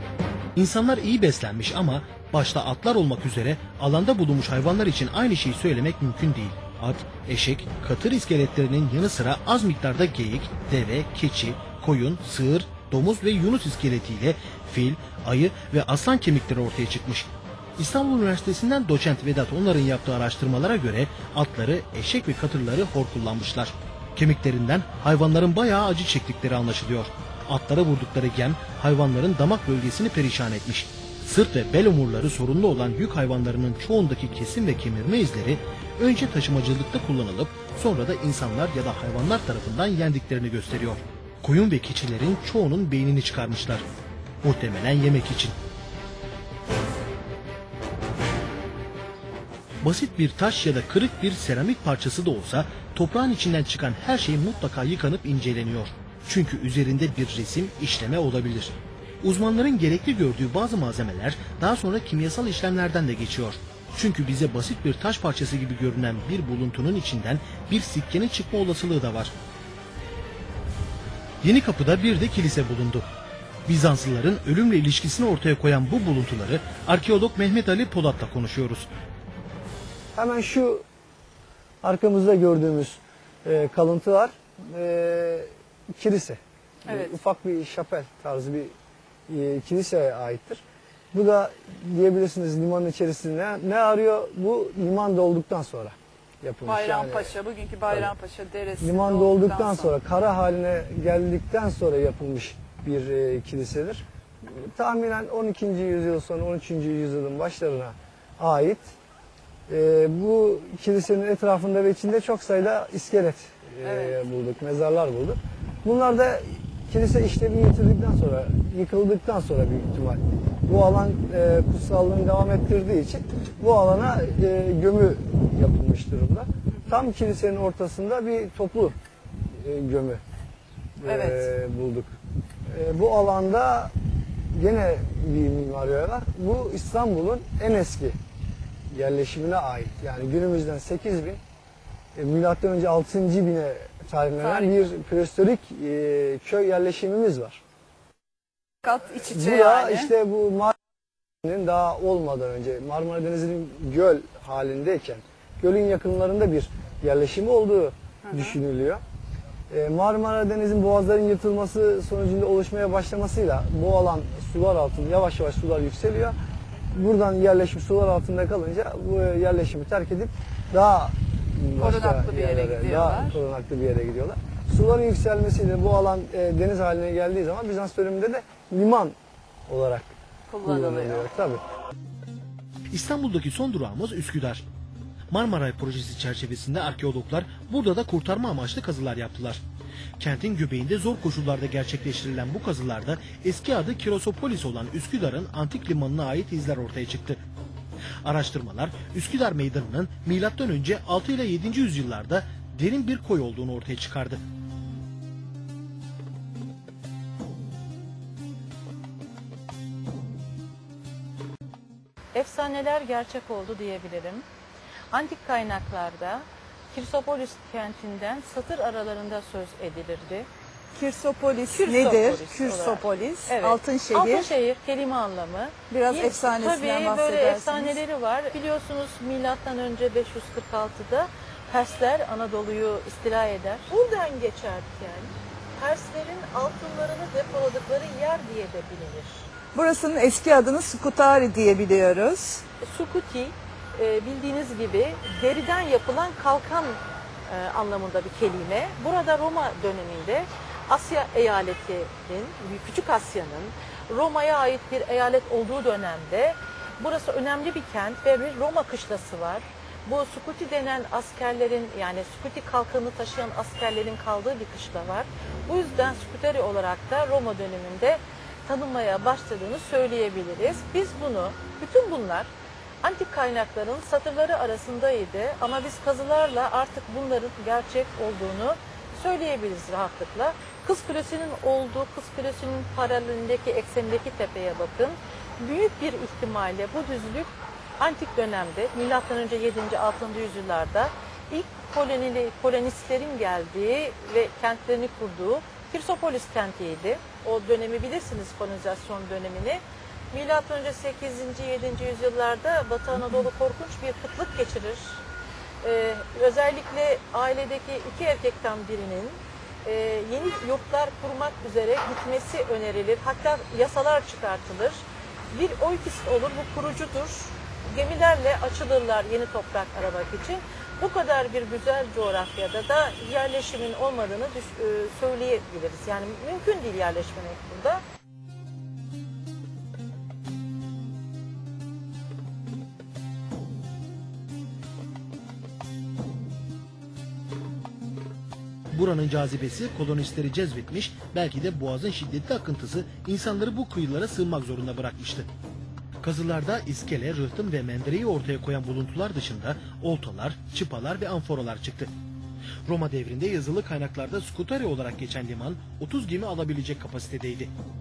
İnsanlar iyi beslenmiş ama başta atlar olmak üzere alanda bulunmuş hayvanlar için aynı şeyi söylemek mümkün değil. At, eşek, katır iskeletlerinin yanı sıra az miktarda geyik, deve, keçi, koyun, sığır, domuz ve yunus iskeletiyle fil, ayı ve aslan kemikleri ortaya çıkmış. İstanbul Üniversitesi'nden doçent Vedat onların yaptığı araştırmalara göre atları, eşek ve katırları hor kullanmışlar. Kemiklerinden hayvanların bayağı acı çektikleri anlaşılıyor. Atlara vurdukları gem hayvanların damak bölgesini perişan etmiş. Sırt ve bel omurları sorunlu olan yük hayvanlarının çoğundaki kesim ve kemirme izleri önce taşımacılıkta kullanılıp sonra da insanlar ya da hayvanlar tarafından yendiklerini gösteriyor. Koyun ve keçilerin çoğunun beynini çıkarmışlar. Muhtemelen yemek için. Basit bir taş ya da kırık bir seramik parçası da olsa toprağın içinden çıkan her şey mutlaka yıkanıp inceleniyor. Çünkü üzerinde bir resim, işleme olabilir. Uzmanların gerekli gördüğü bazı malzemeler daha sonra kimyasal işlemlerden de geçiyor. Çünkü bize basit bir taş parçası gibi görünen bir buluntunun içinden bir sikkenin çıkma olasılığı da var. Yeni Kapı'da bir de kilise bulundu. Bizanslıların ölümle ilişkisini ortaya koyan bu buluntuları arkeolog Mehmet Ali Polat'la konuşuyoruz. Hemen şu arkamızda gördüğümüz e, kalıntılar e, kilise. Evet. E, ufak bir şapel tarzı bir e, kiliseye aittir. Bu da diyebilirsiniz limanın içerisinde ne arıyor? Bu liman dolduktan sonra yapılmış. Yani Bayrampaşa, bugünkü Bayrampaşa Deresi. liman dolduktan sonra, kara haline geldikten sonra yapılmış bir e, kilisedir. Tahminen 12. yüzyıl sonu 13. yüzyılın başlarına ait. E, bu kilisenin etrafında ve içinde çok sayıda iskelet e, Evet. bulduk, mezarlar bulduk. Bunlar da kilise işlevini yitirdikten sonra, yıkıldıktan sonra büyük ihtimal bu alan e, kutsallığını devam ettirdiği için bu alana e, gömü yapılmış durumda. Tam kilisenin ortasında bir toplu e, gömü e, Evet. bulduk. E, bu alanda gene bir mimari var. Bu İstanbul'un en eski yerleşimine ait. Yani günümüzden 8000 bin, e, milattan önce 6. bine tarihlenen Tarih. bir prehistorik e, köy yerleşimimiz var. kat iç içe Bu da yani. işte bu Marmara'nın daha olmadan önce Marmara Denizi'nin göl halindeyken gölün yakınlarında bir yerleşimi olduğu düşünülüyor. E, Marmara Deniz'in boğazların yırtılması sonucunda oluşmaya başlamasıyla bu alan sular altında yavaş yavaş sular yükseliyor. Buradan yerleşim sular altında kalınca bu yerleşimi terk edip daha başka Korunaklı bir yere gidiyorlar. Daha korunaklı bir yere gidiyorlar. Suların yükselmesiyle bu alan e, deniz haline geldiği zaman Bizans döneminde de liman olarak Kullanılıyor. kullanılıyor. Tabii. İstanbul'daki son durağımız Üsküdar. Marmaray projesi çerçevesinde arkeologlar burada da kurtarma amaçlı kazılar yaptılar. Kentin göbeğinde zor koşullarda gerçekleştirilen bu kazılarda eski adı Kirosopolis olan Üsküdar'ın antik limanına ait izler ortaya çıktı. Araştırmalar Üsküdar Meydanı'nın M.Ö. 6 ile 7. yüzyıllarda derin bir koy olduğunu ortaya çıkardı. efsaneler gerçek oldu diyebilirim. Antik kaynaklarda Kirsopolis kentinden satır aralarında söz edilirdi. Kirsopolis, Kürsopolis nedir? olarak. Kürsopolis, Evet. Altınşehir. Altınşehir kelime anlamı. Biraz Yine- efsanesinden Tabii böyle bahsedersiniz. efsaneleri var. Biliyorsunuz milattan önce 546'da Persler Anadolu'yu istila eder. Buradan geçerdik yani. Perslerin altınlarını depoladıkları yer diye de bilinir. Burasının eski adını Skutari diye biliyoruz. Sukuti e, bildiğiniz gibi deriden yapılan kalkan e, anlamında bir kelime. Burada Roma döneminde Asya eyaletinin, Küçük Asya'nın Roma'ya ait bir eyalet olduğu dönemde burası önemli bir kent ve bir Roma kışlası var. Bu Sukuti denen askerlerin yani Sukuti kalkanı taşıyan askerlerin kaldığı bir kışla var. Bu yüzden Skuteri olarak da Roma döneminde tanınmaya başladığını söyleyebiliriz. Biz bunu, bütün bunlar antik kaynakların satırları arasındaydı ama biz kazılarla artık bunların gerçek olduğunu söyleyebiliriz rahatlıkla. Kız Kulesi'nin olduğu Kız Kulesi'nin paralelindeki eksenindeki tepeye bakın. Büyük bir ihtimalle bu düzlük antik dönemde M.Ö. 7. 6. yüzyıllarda ilk kolonili, kolonistlerin geldiği ve kentlerini kurduğu Kirsopolis kentiydi. O dönemi bilirsiniz kolonizasyon dönemini. Milattan önce 8. 7. yüzyıllarda Batı Anadolu korkunç bir kıtlık geçirir. Ee, özellikle ailedeki iki erkekten birinin e, yeni yurtlar kurmak üzere gitmesi önerilir. Hatta yasalar çıkartılır. Bir oikist olur, bu kurucudur. Gemilerle açılırlar yeni toprak aramak için. Bu kadar bir güzel coğrafyada da yerleşimin olmadığını e, söyleyebiliriz. Yani mümkün değil yerleşmemek burada. Buranın cazibesi kolonistleri cezbetmiş, belki de boğazın şiddetli akıntısı insanları bu kıyılara sığınmak zorunda bırakmıştı. Kazılarda iskele, rıhtım ve mendereyi ortaya koyan buluntular dışında oltalar, çıpalar ve amforalar çıktı. Roma devrinde yazılı kaynaklarda Skutari olarak geçen liman 30 gemi alabilecek kapasitedeydi.